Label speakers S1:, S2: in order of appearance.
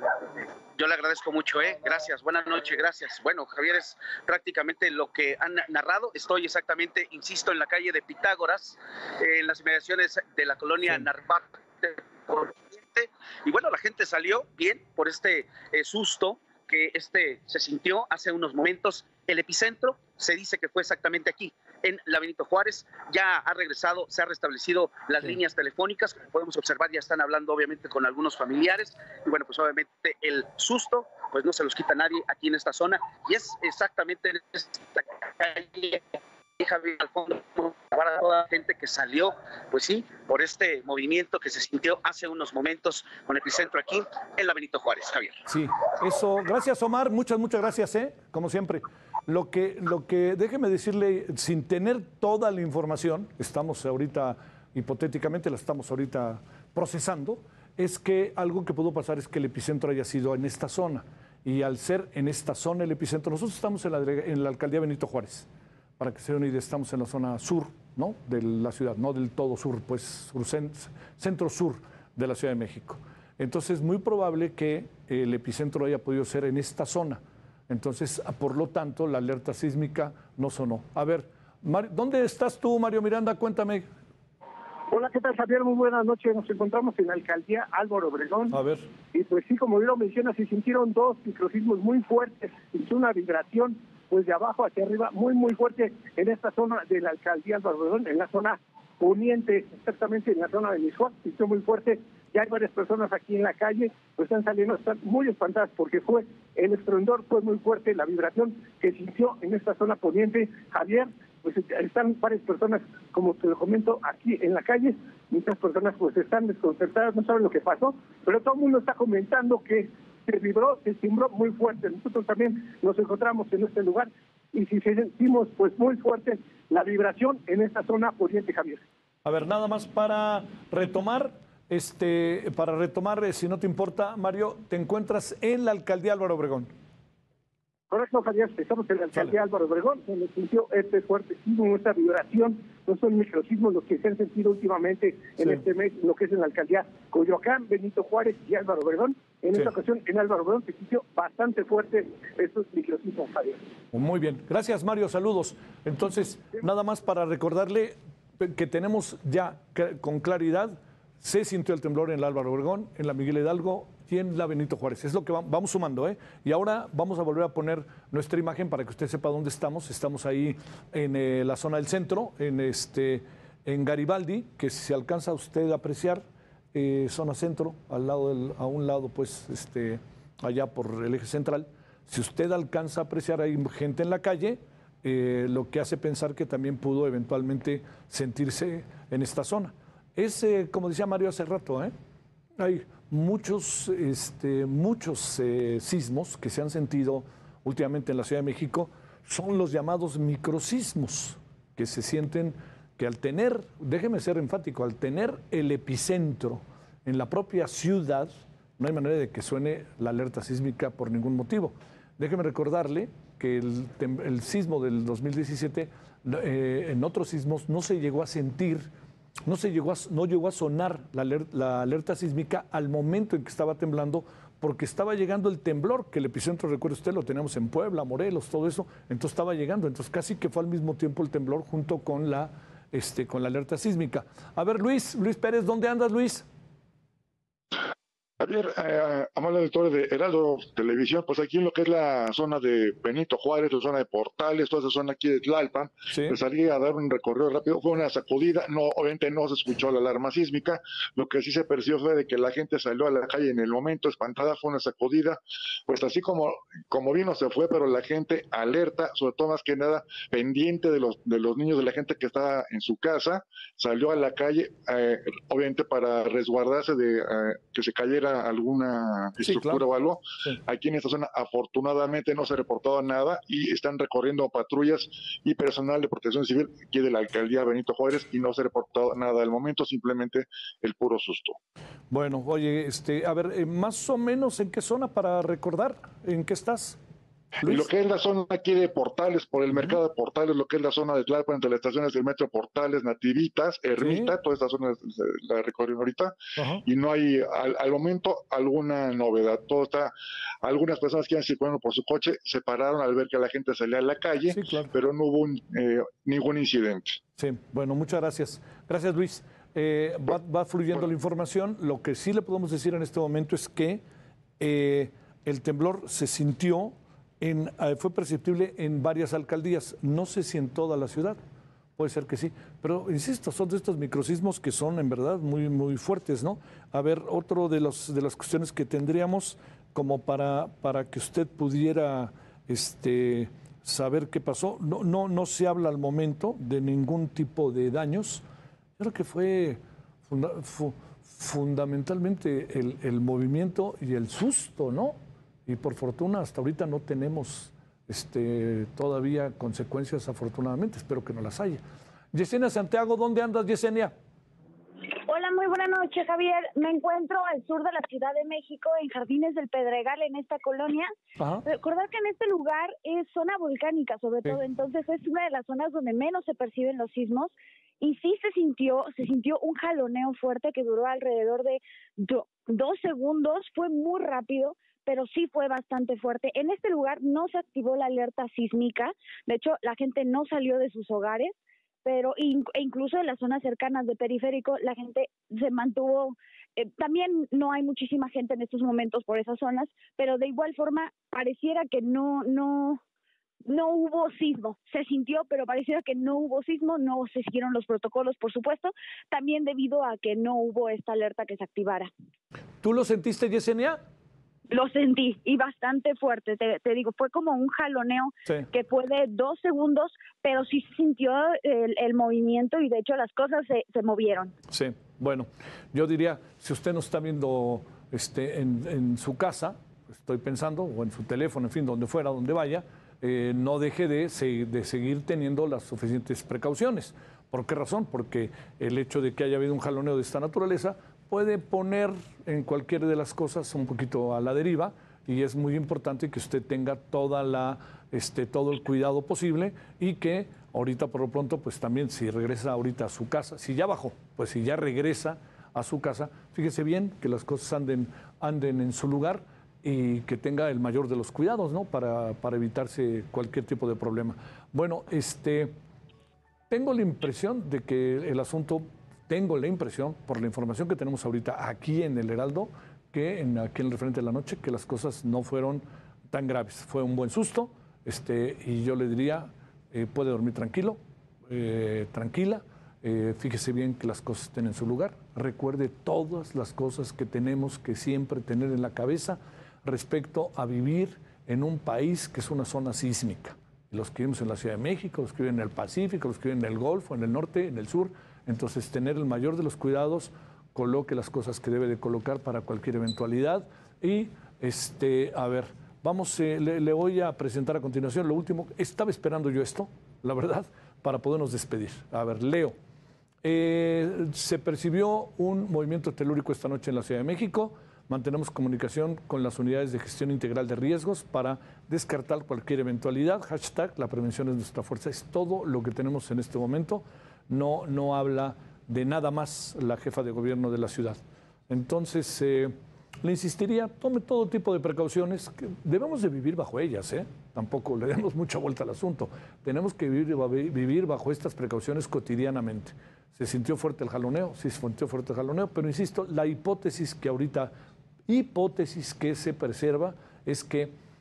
S1: Yo le agradezco mucho, ¿eh? Gracias, buenas noches, gracias. Bueno, Javier, es prácticamente lo que han narrado. Estoy exactamente, insisto, en la calle de Pitágoras, en las inmediaciones de la colonia Narvarte. Y bueno, la gente salió bien por este eh, susto que este se sintió hace unos momentos. El epicentro se dice que fue exactamente aquí, en la Benito Juárez. Ya ha regresado, se ha restablecido las líneas telefónicas, como podemos observar, ya están hablando obviamente con algunos familiares y bueno, pues obviamente el susto pues no se los quita nadie aquí en esta zona y es exactamente en esta calle Javier al fondo para toda la gente que salió, pues sí, por este movimiento que se sintió hace unos momentos con epicentro aquí en la Benito Juárez, Javier.
S2: Sí, eso, gracias Omar, muchas, muchas gracias, ¿eh? como siempre. Lo que, lo que, déjeme decirle, sin tener toda la información, estamos ahorita, hipotéticamente la estamos ahorita procesando, es que algo que pudo pasar es que el epicentro haya sido en esta zona. Y al ser en esta zona el epicentro, nosotros estamos en la, en la alcaldía Benito Juárez. Para que se den una estamos en la zona sur ¿no? de la ciudad, no del todo sur, pues centro sur de la Ciudad de México. Entonces es muy probable que el epicentro haya podido ser en esta zona. Entonces, por lo tanto, la alerta sísmica no sonó. A ver, ¿dónde estás tú, Mario Miranda? Cuéntame.
S3: Hola, ¿qué tal, Javier? Muy buenas noches. Nos encontramos en la alcaldía Álvaro Obregón.
S2: A ver.
S3: Y pues sí, como lo menciona, se sintieron dos microsismos muy fuertes. Sintió una vibración, pues de abajo hacia arriba, muy, muy fuerte en esta zona de la alcaldía Álvaro Obregón, en la zona poniente, exactamente en la zona de Mishuac. Sintió muy fuerte. Ya hay varias personas aquí en la calle, pues están saliendo, están muy espantadas porque fue el estruendor, fue muy fuerte la vibración que sintió en esta zona poniente. Javier, pues están varias personas, como te lo comento, aquí en la calle, muchas personas pues están desconcertadas, no saben lo que pasó, pero todo el mundo está comentando que se vibró, se timbró muy fuerte. Nosotros también nos encontramos en este lugar y si sentimos pues muy fuerte la vibración en esta zona Oriente Javier.
S2: A ver, nada más para retomar, este, para retomar, eh, si no te importa, Mario, te encuentras en la alcaldía Álvaro Obregón.
S3: Correcto, Javier, estamos en la alcaldía Álvaro Obregón, donde sintió este fuerte sismo, esta vibración, no son microsismos los que se han sentido últimamente en este mes, lo que es en la alcaldía Coyoacán, Benito Juárez y Álvaro Obregón. En esta ocasión, en Álvaro Obregón se sintió bastante fuerte estos microsismos, Javier.
S2: Muy bien, gracias Mario, saludos. Entonces, nada más para recordarle que tenemos ya con claridad, se sintió el temblor en el Álvaro Obregón, en la Miguel Hidalgo, en la Benito Juárez. Es lo que vamos sumando, ¿eh? Y ahora vamos a volver a poner nuestra imagen para que usted sepa dónde estamos. Estamos ahí en eh, la zona del centro, en, este, en Garibaldi, que si se alcanza usted a apreciar, eh, zona centro, al lado del, a un lado, pues, este, allá por el eje central. Si usted alcanza a apreciar, hay gente en la calle, eh, lo que hace pensar que también pudo eventualmente sentirse en esta zona. Es, como decía Mario hace rato, ¿eh? hay muchos, este, muchos eh, sismos que se han sentido últimamente en la Ciudad de México son los llamados microsismos, que se sienten que al tener, déjeme ser enfático, al tener el epicentro en la propia ciudad, no hay manera de que suene la alerta sísmica por ningún motivo. Déjeme recordarle que el, sismo del 2017, eh, en otros sismos, no se llegó a sentir no, se llegó a, no llegó a sonar la alerta, sísmica al momento en que estaba temblando, porque estaba llegando el temblor, que el epicentro, recuerde usted, lo teníamos en Puebla, Morelos, todo eso, entonces estaba llegando, entonces casi que fue al mismo tiempo el temblor junto con la, este, con la alerta sísmica. A ver, Luis, Luis Pérez, ¿dónde andas, Luis?
S4: Javier, eh, amable lector de Heraldo Televisión, pues aquí en lo que es la zona de Benito Juárez, la zona de Portales, toda esa zona aquí de Tlalpan, sí. pues salí a dar un recorrido rápido, fue una sacudida, no, obviamente no se escuchó la alarma sísmica, lo que sí se percibió fue de que la gente salió a la calle en el momento, espantada, fue una sacudida, pues así como, como vino se fue, pero la gente alerta, sobre todo más que nada pendiente de los, de los niños, de la gente que estaba en su casa, salió a la calle, eh, obviamente para resguardarse de eh, que se cayera alguna estructura o algo. Aquí en esta zona afortunadamente no se ha reportado nada y están recorriendo patrullas y personal de protección civil aquí de la alcaldía Benito Juárez y no se ha reportado nada del momento, simplemente el puro susto.
S2: Bueno, oye, este, a ver, eh, más o menos en qué zona para recordar, ¿en qué estás?
S4: Y lo que es la zona aquí de Portales, por el mercado de Portales, lo que es la zona de Tlalpan, entre las estaciones del metro Portales, Nativitas, Ermita, toda esta zona la recorriendo ahorita, y no hay al, momento alguna novedad. Todo está, algunas personas que iban circulando por su coche se pararon al ver que la gente salía a la calle, pero no hubo eh, ningún incidente.
S2: Sí, bueno, muchas gracias. Gracias, Luis. Eh, va, fluyendo la información. Lo que sí le podemos decir en este momento es que eh, el temblor se sintió eh, fue perceptible en varias alcaldías, no sé si en toda la ciudad, Puede ser que sí, pero insisto, son de estos microsismos que son en verdad muy, muy fuertes, ¿no? A ver, otro de, los, de las cuestiones que tendríamos como para, para que usted pudiera este, saber qué pasó, no, no, no se habla al momento de ningún tipo de daños. Creo que fue, fundamentalmente el movimiento y el susto, ¿no? Y por fortuna hasta ahorita no tenemos este, todavía consecuencias, afortunadamente. Espero que no las haya. Yesenia Santiago, ¿dónde andas, Yesenia?
S5: Hola, muy buena noche, Javier. Me encuentro al sur de la Ciudad de México, en Jardines del Pedregal, en esta colonia. Recordar que en este lugar es zona volcánica, sobre todo, entonces es una de las zonas donde menos se perciben los sismos. Y sí se sintió, se sintió un jaloneo fuerte que duró alrededor de dos segundos, fue muy rápido pero sí fue bastante fuerte. En este lugar no se activó la alerta sísmica, de hecho la gente no salió de sus hogares, pero e incluso en las zonas cercanas de periférico la gente se mantuvo eh, también no hay muchísima gente en estos momentos por esas zonas, pero de igual forma pareciera que no no no hubo sismo, se sintió, pero pareciera que no hubo sismo, no se siguieron los protocolos, por supuesto, también debido a que no hubo esta alerta que se activara.
S2: ¿Tú lo sentiste, Yesenia?
S5: Lo sentí y bastante fuerte, te, digo, fue como un jaloneo que fue de dos segundos, pero sí se sintió el, movimiento y de hecho las cosas se, se, movieron.
S2: Sí, bueno, yo diría, si usted no está viendo este, en, su casa, estoy pensando, o en su teléfono, en fin, donde fuera, donde vaya, eh, no deje de, de seguir teniendo las suficientes precauciones. ¿Por qué razón? Porque el hecho de que haya habido un jaloneo de esta naturaleza puede poner en cualquiera de las cosas un poquito a la deriva y es muy importante que usted tenga toda la, este, todo el cuidado posible y que ahorita por lo pronto, pues también si regresa ahorita a su casa, si ya bajó, pues si ya regresa a su casa, fíjese bien que las cosas anden, anden en su lugar y que tenga el mayor de los cuidados, ¿no? Para, para evitarse cualquier tipo de problema. Bueno, este, tengo la impresión de que el asunto tengo la impresión, por la información que tenemos ahorita aquí en el Heraldo, que en, aquí en el referente de la noche, que las cosas no fueron tan graves. Fue un buen susto, este, y yo le diría, eh, puede dormir tranquilo, eh, tranquila, eh, fíjese bien que las cosas estén en su lugar, recuerde todas las cosas que tenemos que siempre tener en la cabeza respecto a vivir en un país que es una zona sísmica. Los que vivimos en la Ciudad de México, los que viven en el Pacífico, los que viven en el Golfo, en el norte, en el sur, entonces, tener el mayor de los cuidados, coloque las cosas que debe de colocar para cualquier eventualidad. Y, este, a ver, vamos, eh, le, voy a presentar a continuación lo último. Estaba esperando yo esto, la verdad, para podernos despedir. A ver, leo. Eh, se percibió un movimiento telúrico esta noche en la Ciudad de México. Mantenemos comunicación con las unidades de gestión integral de riesgos para descartar cualquier eventualidad. Hashtag, la prevención es nuestra fuerza. Es todo lo que tenemos en este momento no, no habla de nada más la jefa de gobierno de la ciudad. Entonces, eh, le insistiría, tome todo tipo de precauciones, que debemos de vivir bajo ellas, ¿eh? tampoco le demos mucha vuelta al asunto, tenemos que vivir, vivir bajo estas precauciones cotidianamente. Se sintió fuerte el jaloneo, sí se sintió fuerte el jaloneo, pero insisto, la hipótesis que ahorita, hipótesis que se preserva es que